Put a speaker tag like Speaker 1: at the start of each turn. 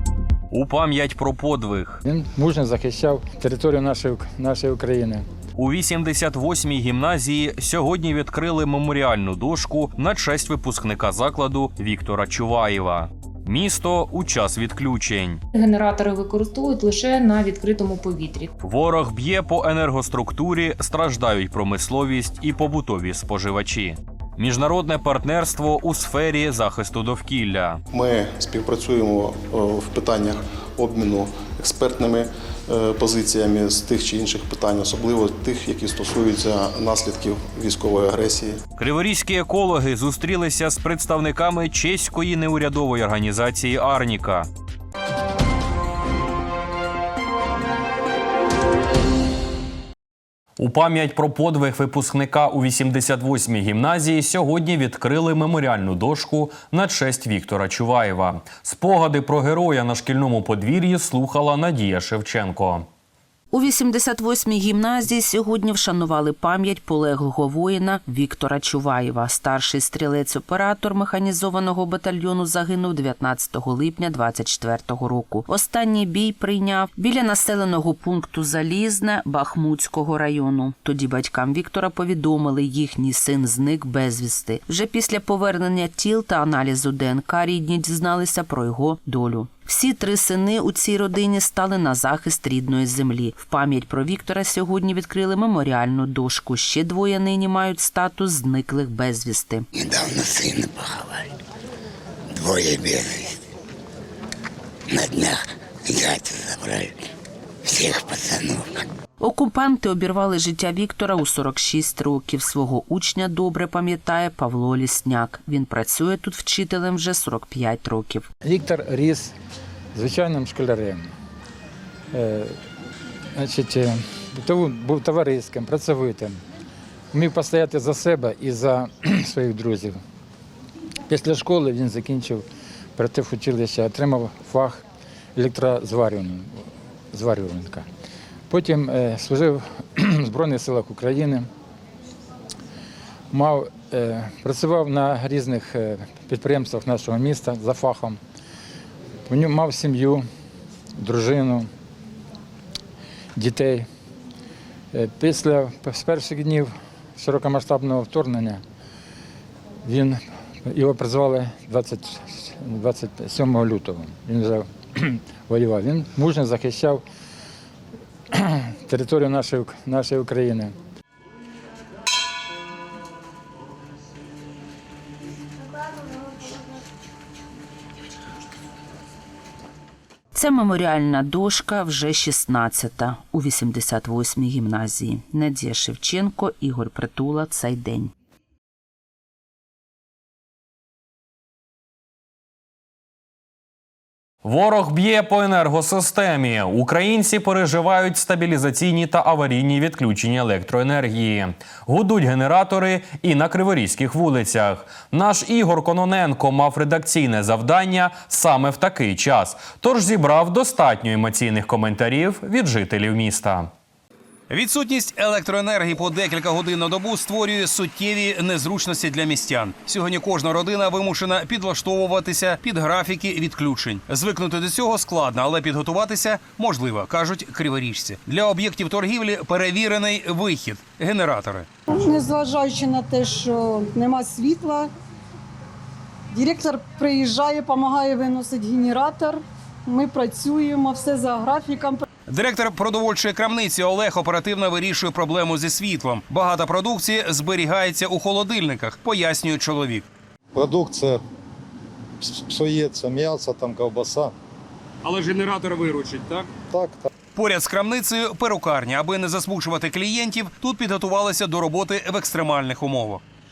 Speaker 1: У пам'ять про подвиг
Speaker 2: Він мужньо захищав територію нашої, нашої України.
Speaker 1: у 88-й гімназії сьогодні відкрили меморіальну дошку на честь випускника закладу Віктора Чуваєва. Місто у час відключень.
Speaker 3: Генератори використовують лише на відкритому повітрі.
Speaker 1: Ворог б'є по енергоструктурі, страждають промисловість і побутові споживачі. Міжнародне партнерство у сфері захисту довкілля.
Speaker 4: Ми співпрацюємо е, в питаннях обміну експертними е, позиціями з тих чи інших питань, особливо тих, які стосуються наслідків військової агресії.
Speaker 1: Криворізькі екологи зустрілися з представниками чеської неурядової організації Арніка. У пам'ять про подвиг випускника у 88-й гімназії сьогодні відкрили меморіальну дошку на честь Віктора Чуваєва. Спогади про героя на шкільному подвір'ї слухала Надія Шевченко.
Speaker 5: У 88-й гімназії сьогодні вшанували пам'ять полеглого воїна Віктора Чуваєва. Старший стрілець-оператор механізованого батальйону загинув 19 липня 24-го року. Останній бій прийняв біля населеного пункту Залізне Бахмутського району. Тоді батькам Віктора повідомили, їхній син зник безвісти. Вже після повернення тіл та аналізу ДНК рідні дізналися про його долю. Всі три сини у цій родині стали на захист рідної землі. В пам'ять про Віктора сьогодні відкрили меморіальну дошку. Ще двоє нині мають статус зниклих безвісти.
Speaker 6: Недавно сина поховали. Двоє безвісти. На днях зятя забрали. всіх пацанов.
Speaker 5: Окупанти обірвали життя Віктора у 46 років. Свого учня добре пам'ятає Павло Лісняк. Він працює тут вчителем вже 45 років.
Speaker 2: Віктор ріс звичайним школярем. Е, значить, е, був товариським, працьовитим. Вмів постояти за себе і за своїх друзів. Після школи він закінчив училище, отримав фах електрозварювальника. Потім е, служив в Збройних силах України, мав, е, працював на різних е, підприємствах нашого міста за фахом. Мав сім'ю, дружину, дітей. Після з перших днів широкомасштабного вторгнення він його призвали 20, 27 лютого. Він вже воював. Він мужньо захищав територію нашої, нашої України.
Speaker 5: Ця меморіальна дошка вже 16-та у 88-й гімназії. Надія Шевченко, Ігор Притула. Цей день.
Speaker 1: Ворог б'є по енергосистемі. Українці переживають стабілізаційні та аварійні відключення електроенергії. Гудуть генератори і на криворізьких вулицях. Наш Ігор Кононенко мав редакційне завдання саме в такий час, тож зібрав достатньо емоційних коментарів від жителів міста.
Speaker 7: Відсутність електроенергії по декілька годин на добу створює суттєві незручності для містян. Сьогодні кожна родина вимушена підлаштовуватися під графіки відключень. Звикнути до цього складно, але підготуватися можливо, кажуть криворіжці. Для об'єктів торгівлі перевірений вихід генератори.
Speaker 8: Незважаючи на те, що нема світла, директор приїжджає, допомагає виносити генератор. Ми працюємо, все за графіком.
Speaker 7: Директор продовольчої крамниці Олег оперативно вирішує проблему зі світлом. Багато продукції зберігається у холодильниках, пояснює чоловік.
Speaker 9: Продукція псується, м'ясо, там ковбаса.
Speaker 7: Але генератор виручить, так?
Speaker 9: Так, так.
Speaker 7: Поряд з крамницею перукарня, аби не засмучувати клієнтів, тут підготувалися до роботи в екстремальних умовах.